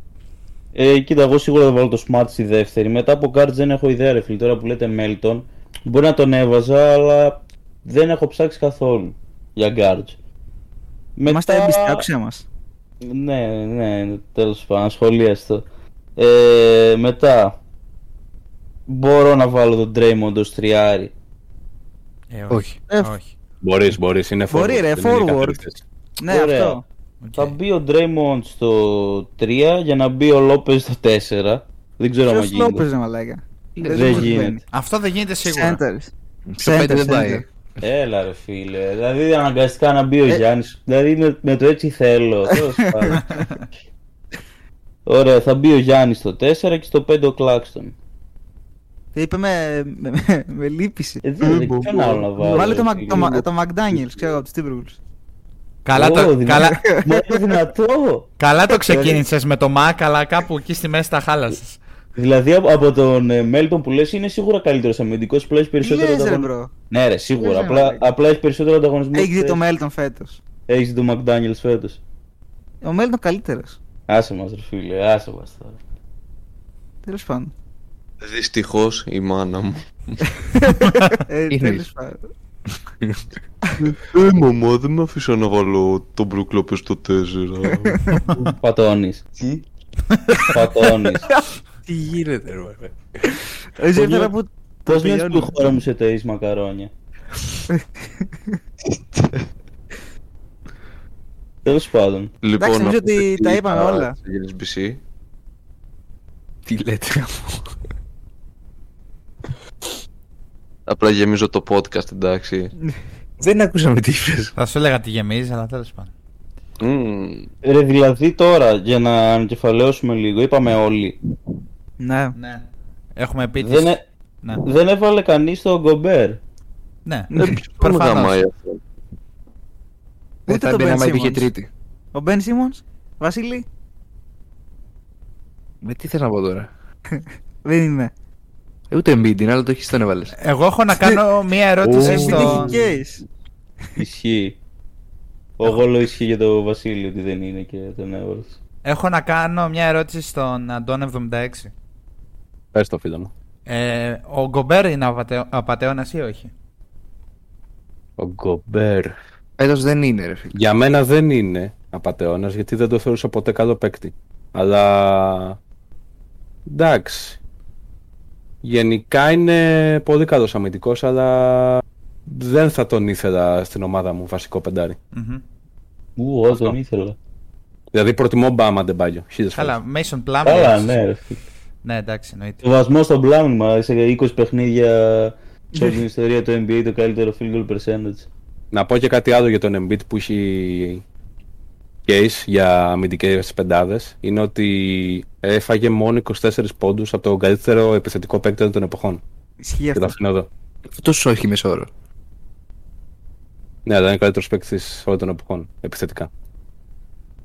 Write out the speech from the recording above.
Ε, κοίτα, εγώ σίγουρα θα βάλω το Smart στη δεύτερη. Μετά από guards δεν έχω ιδέα, ρε φίλε. Τώρα που λέτε Melton, μπορεί να τον έβαζα, αλλά δεν έχω ψάξει καθόλου για guards. Είμαστε έμπιστοι, άκουσε μας. Ναι, ναι, τέλος πάντων, ασχολίαστο. Ε, μετά, μπορώ να βάλω τον Draymond ως τριάρι. Ε, Όχι. Ε, όχι. Μπορείς, μπορείς, είναι forward. Μπορεί, ρε, δεν είναι forward. καθαρή θέση. Ναι, Ωραία. αυτό. Οκ. Θα μπει ο Draymond στο 3 για να μπει ο Lopez στο 4. Δεν ξέρω αν Ποιος γίνεται. Λόπες, ρε μαλάκα. Δεν γίνεται. Αυτό δεν γίνεται σίγουρα. Centers. Στο 5 Center, δεν πάει. Center. Έλα ρε φίλε, δηλαδή αναγκαστικά να μπει ο Ε. Γιάννης, δηλαδή με, με το έτσι θέλω, τέλος πάντων. Ωραία, θα μπει ο Γιάννης στο 4 και στο 5 ο Κλάξτον. Τι είπε με, με, με, με λύπηση. Ε, δεν δεν ποιον άλλο να βάλω. Βάλε το, ρε Mac- φίλε. το, Mac- το McDaniels, ξέρω από τους Timberwolves. Καλά Ω, το, δυνα- καλά, Μα είναι δυνατό! καλά το ξεκίνησες με το Mac, αλλά κάπου εκεί στη μέση τα χάλασες. Δηλαδή από, από τον ε, Μέλτον που λες είναι σίγουρα καλύτερος αμυντικός, απλά έχει Τι περισσότερο λες ρε ανταγωνισμό. μπρο. Ναι ρε, σίγουρα, Λες, ρε, απλά, μαλάκα. απλά έχει περισσότερο ανταγωνισμό. Έχεις δει και το Melton φέτος. Έχεις δει το McDaniels φέτος. Ο Melton καλύτερος. Άσε μας ρε φίλε, άσε μας τώρα. Τέλος πάντων. Δυστυχώς η μάνα μου. Ε, Είναι. τέλος πάντων. Ε, μαμά, δεν με αφήσα να βάλω τον Μπρουκ Λόπες στο 4. Πατώνεις, Τι; πατώνεις. Τι γίνεται, ρε μαλάκα. Έτσι έφερα που το Πώς νιώθεις που η πηγαίνω. χώρα μου σε ταΐς μακαρόνια; Τέλος πάντων. Λοιπόν, νομίζω ότι αυτή τα η είπαμε τα- όλα. της GSBC. Τι λέτε. Απλά γεμίζω το podcast, εντάξει. Δεν ακούσαμε τι είπες. Θα σου έλεγα τι γεμίζεις, αλλά τέλος πάντων. Μμμ. Ρε δηλαδή τώρα για να ανακεφαλαίωσουμε λίγο, είπαμε όλοι. Ναι. Ναι. Έχουμε πει τις... Δεν, ε- Ναι, δεν έβαλε κανείς τον Γκομπέρ. ναι. Ε, ποιον Προφανώς. γαμάει αυτό; Ούτε Θα το μπαίνει Ben άμα υπήρχε Simmons. τρίτη. Ο Μπεν Σίμον, Βασίλη, Με τι θες να πω τώρα; δεν είναι. Ε, ούτε Embiid είναι, αλλά το έχεις τον έβαλες. Εγώ έχω να κάνω μία ερώτηση Ου. Embiid στον... έχει case. Ισχύει. Ο Γόλο ισχύει για τον Βασίλη ότι δεν είναι και τον έβαλες. Έχω να κάνω μια ερώτηση στον Αντών 76. Πες το φίλο μου. Ε, ο Γκομπέρ είναι απατε... απατεώνας ή όχι; Ο Γκομπέρ. Έτος δεν είναι ρε φίλε. Για μένα δεν είναι απατεώνας γιατί δεν το θεωρούσα ποτέ καλό παίκτη. Αλλά. Εντάξει. Γενικά είναι πολύ καλός αμυντικός, αλλά δεν θα τον ήθελα στην ομάδα μου βασικό πεντάρι. Μμμ. Ου, εγώ τον ήθελα. Δηλαδή προτιμώ Μπάμα Ντεμπάγιο. Χίλιες φορές. Καλά, Mason Plumlee. Καλά, ναι, ρε. φίλε. Ναι, εντάξει, εννοείται. Το βασμό στον Πλάμινγκ, μα σε 20 παιχνίδια σε όλη την ιστορία του NBA το καλύτερο field goal percentage. Να πω και κάτι άλλο για τον Embiid που έχει case για αμυντικές πεντάδες είναι ότι έφαγε μόνο 24 πόντους από τον καλύτερο επιθετικό παίκτη όλων των εποχών. Ισχύει Και το αυτό. αφήνω εδώ. Αυτός όχι μεσόωρο. Ναι, αλλά είναι ο καλύτερος παίκτης όλων των εποχών, επιθετικά.